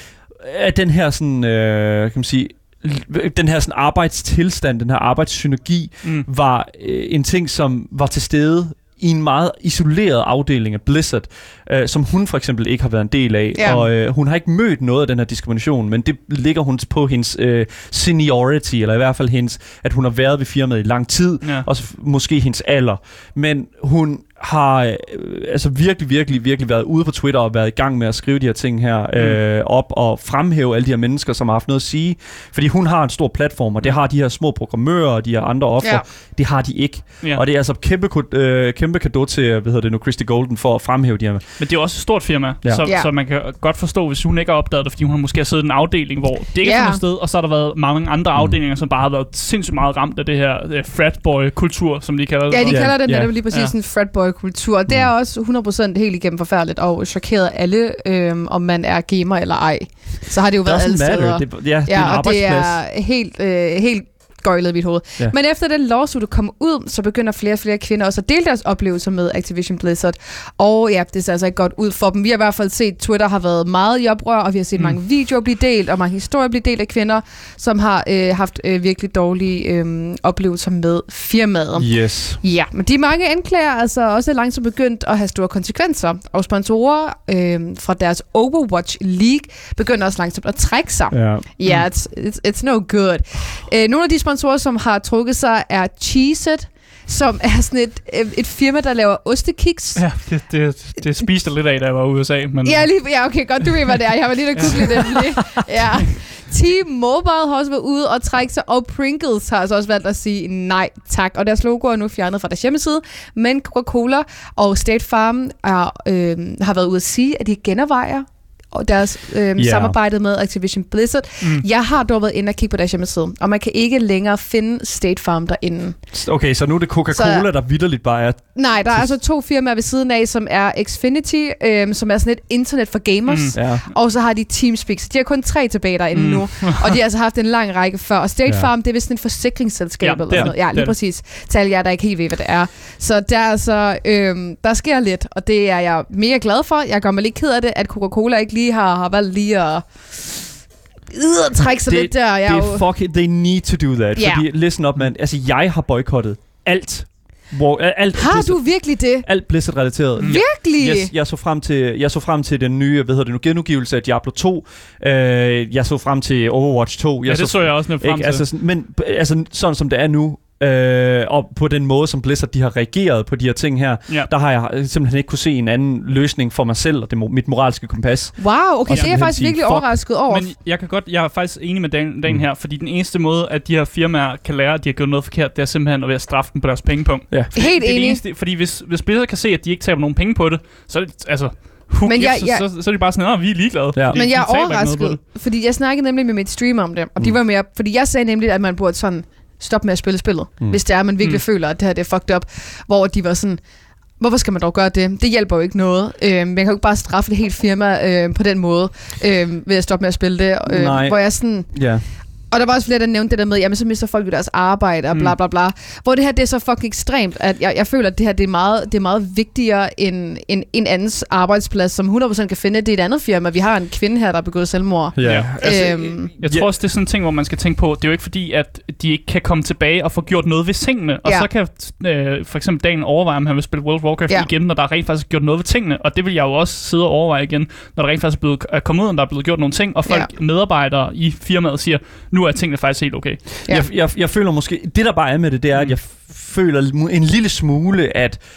at den her sådan, øh, kan man sige, den her sådan arbejdstilstand, den her arbejdssynergi, Mm. var øh, en ting, som var til stede i en meget isoleret afdeling af Blizzard, øh, som hun for eksempel ikke har været en del af. Ja. Og øh, hun har ikke mødt noget af den her diskrimination, men det ligger hun på hendes øh, seniority, eller i hvert fald hendes, at hun har været ved firmaet i lang tid, Ja. og så f- måske hendes alder. Men hun har øh, altså virkelig, virkelig, virkelig været ude på Twitter og været i gang med at skrive de her ting her Mm. øh, op og fremhæve alle de her mennesker, som har haft noget at sige. Fordi hun har en stor platform, og det har de her små programmører og de her andre ofre. Mm. Ja. Ja. Det har de ikke. Ja. Ja. Og det er altså kæmpe, ku- øh, kæmpe kado til, hvad hedder det nu, Christy Golden for at fremhæve de her. Men det er jo også et stort firma, ja. Ja. Så, Ja. så man kan godt forstå, hvis hun ikke har opdaget det, fordi hun måske har siddet i en afdeling, hvor det ikke Ja. er fundet sted, og så har der været mange andre Mm. afdelinger, som bare har været sindssygt meget ramt af det her uh, fratboy-kultur, som de kalder det. Ja, de Ja, kalder den ja, Mm. netop lige ja. præcis en fratboy-kultur. Det er også 100% helt igennem forfærdeligt og chokerer alle, øhm, om man er gamer eller ej. Så har det jo været alle steder. Det, ja, det er en Ja, og det arbejdsplads. er helt, øh, helt gøjlet i mit hoved. Ja. Ja. Men efter den lawsuit kom ud, så begynder flere og flere kvinder også at dele deres oplevelser med Activision Blizzard. Og ja, det ser altså ikke godt ud for dem. Vi har i hvert fald set, Twitter har været meget i oprør, og vi har set Mm. mm. mange videoer blive delt, og mange historier blive delt af kvinder, som har øh, haft øh, virkelig dårlige øh, oplevelser med firmaet. Yes. Ja, men de mange anklager er altså også langsomt begyndt at have store konsekvenser, og sponsorer øh, fra deres Overwatch League begynder også langsomt at trække sig. Ja. Ja, yeah, it's, it's, it's no good. Øh, nogle af de sponsorer, som har trukket sig, er Cheez-It, som er sådan et, øh, et firma, der laver ostekiks. Ja, det, det, det spiste jeg lidt af, da jeg var i USA. Men, mm. Ja, lige, ja, okay, godt, du ved, hvad det er. Jeg var lige der google det. lige. Ja. T-Mobile har også været ude og trække sig, og Pringles har altså også valgt at sige nej tak. Og deres logo er nu fjernet fra deres hjemmeside, men Coca-Cola og State Farm er, øh, har været ude at sige, at de genovervejer og deres øh, yeah. samarbejde med Activision Blizzard. Mm. Mm. Jeg har dog været inde og kigge på deres hjemmeside, og man kan ikke længere finde State Farm derinde. Okay, så nu er det Coca-Cola, Så- der vidderligt bare er... Nej, der er altså to firmaer ved siden af, som er Xfinity, øh, som er sådan et internet for gamers. Mm. Mm. Ja. Og så har de Teamspeak, så de har kun tre tilbage derinde Mm. mm. nu. Og de har altså haft en lang række før. Og State Ja. ja. Farm, det er vist en forsikringsselskab Ja, eller det er sådan noget. det. Ja, Det er lige det. præcis. Til alle jer, der ikke helt ved, hvad det er. Så der, er altså, øhm, der sker lidt, og det er jeg mega glad for. Jeg gør mig lidt ked af det, at Coca-Cola ikke lige har, har valgt lige at øh, trække sig Det- lidt der. Jeg Det er er jo- fucking... They need to do that. Ja. Fordi, listen up, man. Altså, jeg har boykottet alt. Wow, alt har Blizzard- du virkelig det? Alt Blizzard-relateret. Mm. Virkelig? Jeg, jeg, så frem til, jeg så frem til den nye, hvad hedder det nu, genudgivelse af Diablo 2. Øh, jeg så frem til Overwatch 2. Jeg ja, det så jeg også lidt frem Ikke? til. Altså, sådan, men b- altså, sådan som det er nu, øh, og på den måde, som Blizzard de har reageret på de her ting her, Ja. der har jeg øh, simpelthen ikke kunne se en anden løsning for mig selv og det, mo- mit moralske kompas. Wow, okay, Og det er simpelthen jeg faktisk sige, virkelig fuck. overrasket over. Men jeg kan godt, jeg er faktisk enig med Dan, Dan Mm. her, fordi den eneste måde, at de her firmaer kan lære, at de har gjort noget forkert, det er simpelthen at være straffe dem på deres pengepunkt. Helt det er det enig. eneste, fordi hvis, hvis Blizzard kan se, at de ikke taber nogen penge på det, så er det, altså, who Men gives, jeg- jeg- så, så, så, er de bare sådan, at vi er ligeglade. Ja. De- Men jeg er de taber ikke noget på overrasket, det. fordi jeg snakkede nemlig med mit stream om det, og de Mm. var mere, fordi jeg sagde nemlig, at man burde sådan stoppe med at spille spillet, Mm. mm. hvis det er, at man virkelig Mm. mm. føler, at det her det er fucked up, hvor de var sådan, hvorfor skal man dog gøre det? Det hjælper jo ikke noget. Øh, man kan jo ikke bare straffe det helt firma øh, på den måde, øh, ved at stoppe med at spille det. Øh, Nej. hvor jeg sådan, Ja. og der var også flere, der nævnte det der med, jamen så mister folk jo deres arbejde og bla Mm. bla bla. Hvor det her det er så fucking ekstremt, at jeg, jeg føler, at det her det er, meget, det er meget vigtigere end, end en andens arbejdsplads, som 100% kan finde. Det er et andet firma. Vi har en kvinde her, der har begået selvmord. Ja. Altså, Øhm. Jeg tror også, det er sådan en ting, hvor man skal tænke på, det er jo ikke fordi, at de ikke kan komme tilbage og få gjort noget ved tingene. Og Ja. så kan øh, for eksempel Dan overveje, om han vil spille World of Warcraft ja. Ja. igen, når der rent faktisk er gjort noget ved tingene. Og det vil jeg jo også sidde og overveje igen, når der rent faktisk er blevet er kommet ud, og der er blevet gjort nogle ting, og folk, ja. medarbejdere i firmaet siger, nu er tingene faktisk helt okay. Ja. Ja. Mm. Jeg, jeg, jeg føler måske, det der bare er med det, det er, at jeg føler mu- en lille smule, at